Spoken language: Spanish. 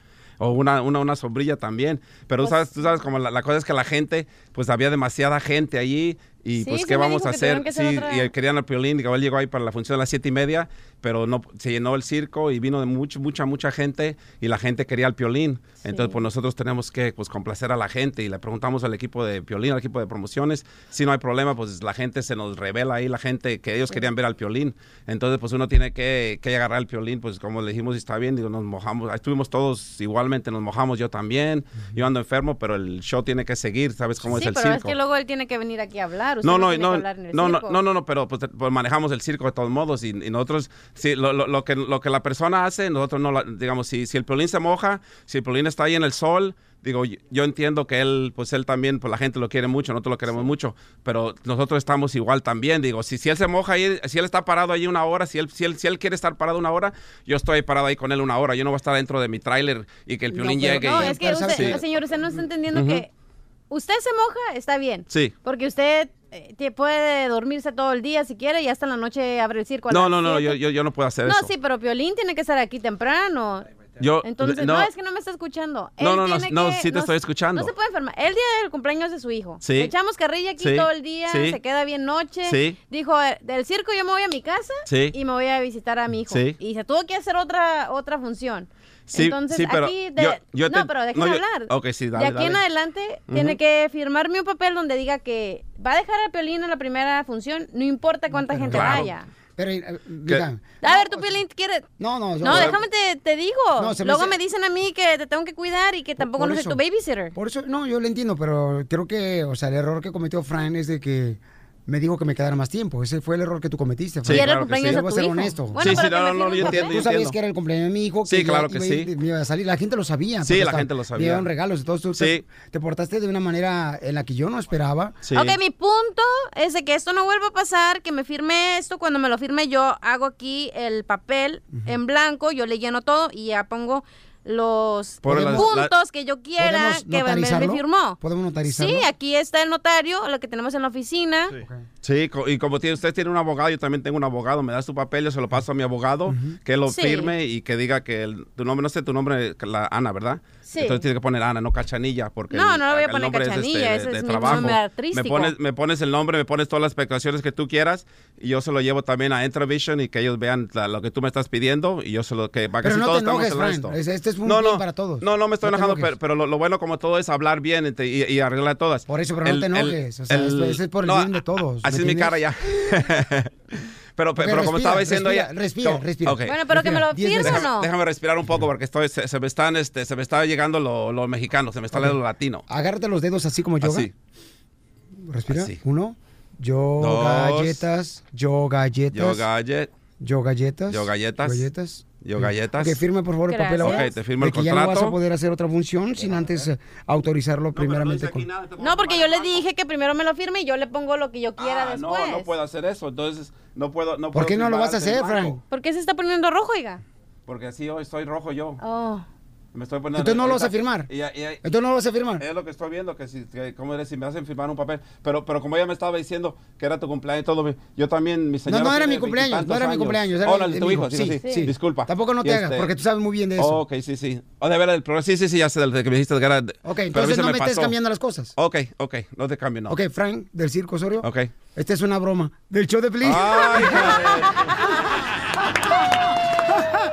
o una, una, una sombrilla también. Pero tú Pues- sabes, tú sabes como la, la cosa es que la gente, pues había demasiada gente allí y Sí, pues qué vamos a hacer. Sí, otra- y querían al Piolín, y él llegó ahí para la función de las siete y media, pero no se llenó el circo y vino de mucho, mucha, mucha gente y la gente quería al Piolín. Entonces, pues nosotros tenemos que pues complacer a la gente y le preguntamos al equipo de Piolín, al equipo de promociones, si no hay problema, pues la gente se nos revela ahí, la gente que ellos querían ver al Piolín. Entonces, pues uno tiene que, que agarrar el Piolín, pues como le dijimos, está bien, digo, nos mojamos, ahí estuvimos todos igualmente, nos mojamos yo también, yo ando enfermo, pero el show tiene que seguir, ¿sabes cómo sí, es el pero circo? es que luego él tiene que venir aquí a hablar. Usted No, no, no, no, el no, no, circo. no, no, no, pero pues, pues, manejamos el circo de todos modos y, y nosotros, sí, lo, lo- lo que, lo que la persona hace, nosotros no, la- digamos, si, si el piolín se moja, si el piolín está ahí en el sol, digo, yo, entiendo que él, pues él también, pues la gente lo quiere mucho, nosotros lo queremos mucho, pero nosotros estamos igual también, digo, si, si él se moja ahí, si él está parado ahí una hora, si él, si él, si él quiere estar parado una hora, yo estoy ahí parado ahí con él una hora, yo no voy a estar dentro de mi tráiler y que el No, piolín pero- llegue. No, y- es que Pero ¿sabes usted, qué? señor, usted no está entendiendo Ujú. que usted se moja, está bien. Sí. Porque usted eh, tie- puede dormirse todo el día si quiere y hasta en la noche abre el circo. No, no, no, yo, yo, yo no puedo hacer No, eso. sí, pero Piolín tiene que estar aquí temprano. Yo, Entonces, no, es que no me está escuchando. No, Él no, no, tiene no, que- sí te estoy escuchando. No se puede enfermar. El día del cumpleaños de su hijo. Sí. Le echamos carrilla aquí Sí. todo el día, Sí. se queda bien noche. Sí. Dijo, "Eh, del circo yo me voy a mi casa Sí. y me voy a visitar a mi hijo. Sí. Y se tuvo que hacer otra, otra función. Sí, Entonces, sí, pero aquí... de- yo- yo no, te- pero déjeme no, yo- hablar. ok, sí, dale, De aquí en dale. adelante tiene Ujú. que firmarme un papel donde diga que va a dejar a Piolín en la primera función, no importa cuánta gente Claro. vaya. Pero, eh, mira, A ver, tú, Piolín, ¿quieres...? no, no. No, déjame te, te digo. No, me Luego hace- me dicen a mí que te tengo que cuidar y que tampoco por no soy eso. tu babysitter. Por eso, no, yo lo entiendo, pero creo que, o sea, el error que cometió Fran es de que me dijo que me quedara más tiempo. Ese fue el error que tú cometiste. Sí, era claro el que cumpleaños sí. de Voy a tu ser hijo. honesto. Bueno, Sí, sí, no, no, yo entiendo. Tú sabías que era el cumpleaños de mi hijo. Sí, claro que sí. Me iba a salir. La gente lo sabía. Sí, la gente lo sabía. Me dieron regalos. Entonces tú te- Sí. te, portaste de una manera en la que yo no esperaba. Sí. Ok, mi punto es de que esto no vuelva a pasar, que me firme esto. Cuando me lo firme, yo hago aquí el papel en blanco, yo le lleno todo y ya pongo los puntos que yo quiera ¿Podemos que me, firmó. ¿Podemos notarizarlo? Sí, aquí está el notario, lo que tenemos en la oficina. Sí, co- y como tiene, usted tiene un abogado, yo también tengo un abogado, me das tu papel, yo se lo paso a mi abogado, que lo Sí. firme y que diga que el- tu nombre, no sé tu nombre, la Ana, ¿verdad? Sí. Entonces tiene que poner Ana, no Cachanilla, porque No, no le voy a poner Cachanilla, ese de es mi trabajo. nombre Me pones, me pones el nombre, me pones todas las especificaciones que tú quieras y yo se lo llevo también a Entravision y que ellos vean la- lo que tú me estás pidiendo y yo se lo que para que Pero si no todos te enojes, estamos en Fran. esto. Es- Este es un no, bien no, para todos. No, no me estoy No enojando, pero, pero lo, lo bueno como todo es hablar bien y, y- y arreglar todas. Por eso, pero no te enojes, o sea, eso es por el no, bien de todos, Así ¿me es mi cara ya. pero, pero como estaba diciendo respira, ella. respira, como- respira. Bueno, pero que me lo firme o no. Déjame respirar un poco porque estoy, se, se me están, este, se me está llegando lo, lo mexicano, se me está Ok. llegando lo latino. Agárrate los dedos así como yoga. Así. Respira. Así. Uno. Yo Dos. galletas. Yo galletas. Yo gallet, Yo galletas. Yo galletas. Galletas. yo galletas. Ok, firme por favor el papel ahora. Ok, te firmo el que ya no vas a contrato. poder hacer otra función sin antes eh, autorizarlo primeramente con... No, porque yo le dije que primero me lo firme y yo le pongo lo que yo quiera Ah, después. No, no puedo hacer eso, entonces no puedo. No ¿Por puedo qué no lo vas a hacer, Frank? ¿Por qué se está poniendo rojo, oiga? Porque así hoy estoy rojo yo. Oh. Me estoy poniendo. Entonces no lo vas a firmar. Y- y- Entonces no lo vas a firmar. es lo que estoy viendo, que si, que, como eres, si me hacen firmar un papel. Pero, pero como ella me estaba diciendo que era tu cumpleaños y todo, yo también, mi señora. no era tiene mi cumpleaños, no era mi años. cumpleaños. Era Oh, el no, tu hijo, hijo, sí, sí, sí, sí. Disculpa. Tampoco no te hagas, este- porque tú sabes muy bien de eso. Oh, ok, sí, sí. Oh, de verdad, el programa, sí, sí, sí, ya sé del que me dijiste que era. ok, entonces no me estés pasó. cambiando las cosas. Ok, ok, no te cambio, no. Ok, Frank, del Circo Osorio. Ok. Esta es una broma del show de. Ay,